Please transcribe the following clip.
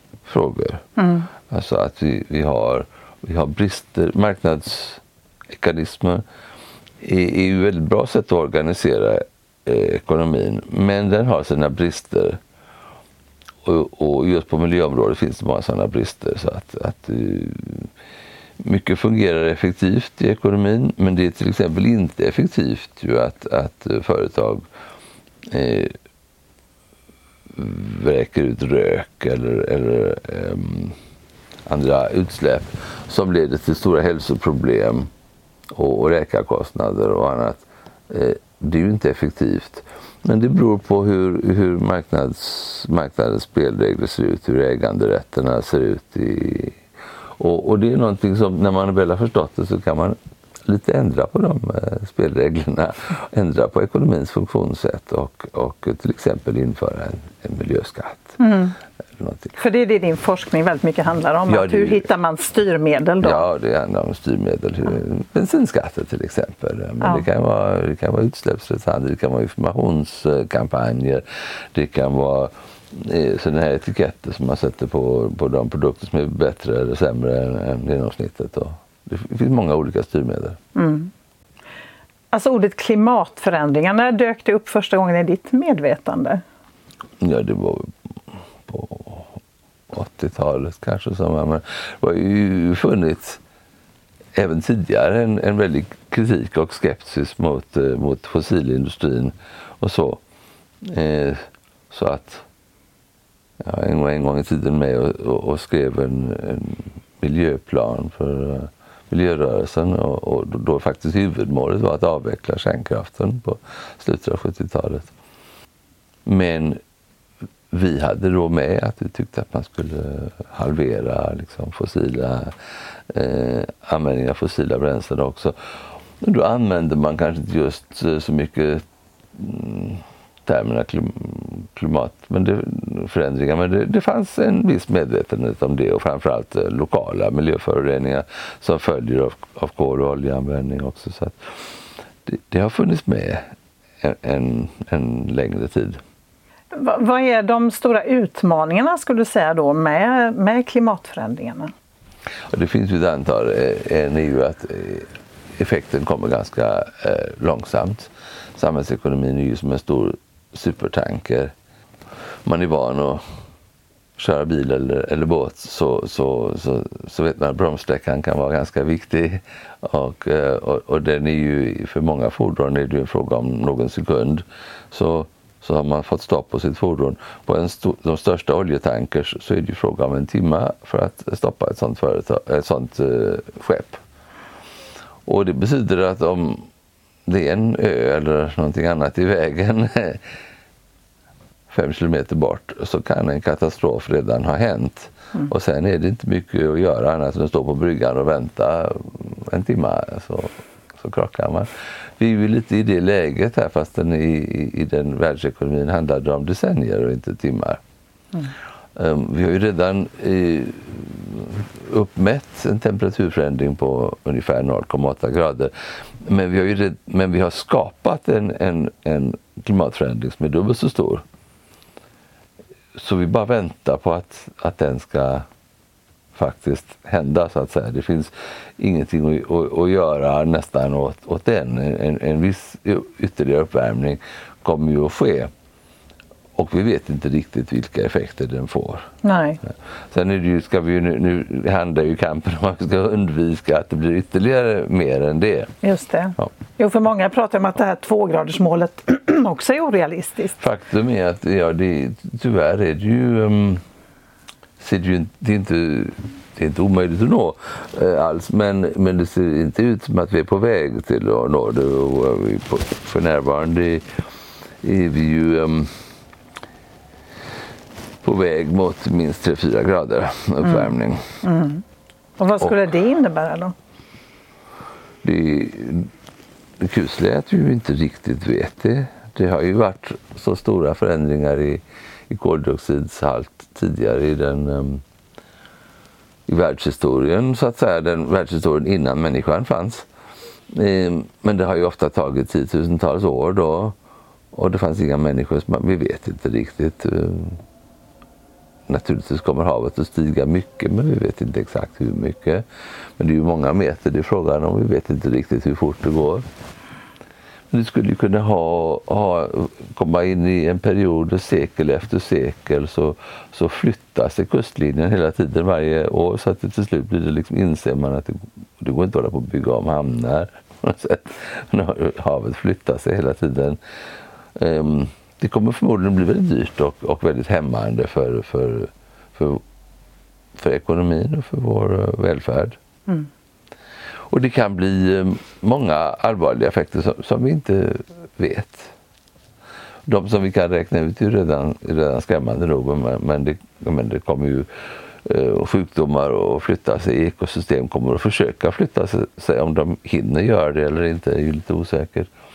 frågor. Mm. Alltså att vi, vi har vi har brister. Marknadsmekanismer är, är ju ett väldigt bra sätt att organisera eh, ekonomin, men den har sina brister. Och, och, just på miljöområdet finns det många sådana brister. Så att, att eh, mycket fungerar effektivt i ekonomin, men det är till exempel inte effektivt ju att, att eh, företag eh, vräker ut rök eller, eller eh, andra utsläpp som leder till stora hälsoproblem och, läkarkostnader och annat. Eh, det är ju inte effektivt. Men det beror på hur, hur marknads, marknadens spelregler ser ut, hur äganderätterna ser ut. I, och, och det är någonting som när man väl har förstått det så kan man lite ändra på de eh, spelreglerna, ändra på ekonomins funktionssätt och, och till exempel införa en, en miljöskatt. Mm. För det är det din forskning väldigt mycket handlar om. Ja, det, hur hittar man styrmedel då? Ja, det handlar om styrmedel. Ja. Bensinskatter till exempel. Men ja. det, kan vara, det kan vara utsläppsrättshandel, det kan vara informationskampanjer, det kan vara eh, sådana här etiketter som man sätter på, på de produkter som är bättre eller sämre än, än genomsnittet. Och det finns många olika styrmedel. Mm. Alltså ordet klimatförändringar, när dök det upp första gången i ditt medvetande? Ja, det var på 80-talet kanske. Som, men det har ju funnits även tidigare en, en väldig kritik och skepsis mot, eh, mot fossilindustrin och så. Eh, så att jag en, en gång i tiden med och, och, och skrev en, en, miljöplan för eh, miljörörelsen och, och då, då faktiskt huvudmålet var att avveckla kärnkraften på slutet av 70-talet. Men vi hade då med att vi tyckte att man skulle halvera liksom, fossila, eh, användningen av fossila bränslen också. Och då använde man kanske inte just eh, så mycket mm, termerna klimat, men det, förändringar, men det, det, fanns en viss medvetenhet om det och framförallt eh, lokala miljöföroreningar som följer av, av kol och oljeanvändning också. Så det, det, har funnits med en, en, en längre tid. Vad är de stora utmaningarna skulle du säga då med, med klimatförändringarna? Det finns ju ett antal. Eh, en är ju att eh, effekten kommer ganska eh, långsamt. Samhällsekonomin är ju som en stor supertanker. Man är van att köra bil eller, eller båt så, så, så, så vet man att bromssträckan kan vara ganska viktig. Och, och, och, den är ju, för många fordon är det ju en fråga om någon sekund. Så, så har man fått stopp på sitt fordon. På en st de största oljetankers så är det ju fråga om en timme för att stoppa ett sånt, företag, ett sånt uh, skepp. Och det betyder att om det är en ö eller någonting annat i vägen fem kilometer bort så kan en katastrof redan ha hänt. Mm. Och sen är det inte mycket att göra annat än att stå på bryggan och vänta en timme så, så krockar man. Vi är ju lite i det läget här fastän i, i, i den världsekonomin handlar det om decennier och inte timmar. Mm. Um, vi har ju redan uh, uppmätt en temperaturförändring på ungefär 0,8 grader. Men vi har, ju, men vi har skapat en, en, en klimatförändring som är dubbelt så stor. Så vi bara väntar på att, att den ska faktiskt hända så att säga. Det finns ingenting att, att, att göra nästan åt, åt den. En, en viss ytterligare uppvärmning kommer ju att ske. Och vi vet inte riktigt vilka effekter den får. Nej. Sen är det ju, ska vi ju nu, nu handlar ju kampen om att vi ska undvika att det blir ytterligare mer än det. Just det. Ja. Jo, för många pratar om att det här tvågradersmålet också är orealistiskt. Faktum är att ja, det, tyvärr är det ju, um, det, ju det är inte det är inte omöjligt att nå eh, alls men, men det ser inte ut som att vi är på väg till att nå det. Och, vi på, för närvarande är, är vi ju um, på väg mot minst 3-4 grader uppvärmning. Mm. Mm. Och vad skulle och, det innebära då? Det, det kusliga är att vi inte riktigt vet det. Det har ju varit så stora förändringar i, i koldioxidshalt tidigare i den ehm, i världshistorien, så att säga, den världshistorien innan människan fanns. Ehm, men det har ju ofta tagit tiotusentals år då och det fanns inga människor, som, vi vet inte riktigt. Ehm, naturligtvis kommer havet att stiga mycket men vi vet inte exakt hur mycket. Men det är ju många meter det är frågan om. Vi vet inte riktigt hur fort det går. Men det skulle ju kunna ha, ha, komma in i en period sekel efter sekel så, så flyttar sig kustlinjen hela tiden varje år så att det till slut blir det liksom, inser man att det, det går inte att hålla på att bygga om hamnar. Havet flyttar sig hela tiden. Um, det kommer förmodligen bli väldigt dyrt och, och väldigt hämmande för, för, för, för ekonomin och för vår eh, välfärd. Mm. Och det kan bli eh, många allvarliga effekter som, som, vi inte vet. De som vi kan räkna ut är redan, redan skrämmande nog men, men, det, men det kommer ju eh, sjukdomar och flytta sig. Ekosystem kommer att försöka flytta sig. Om de hinner göra det eller inte är ju lite osäkert.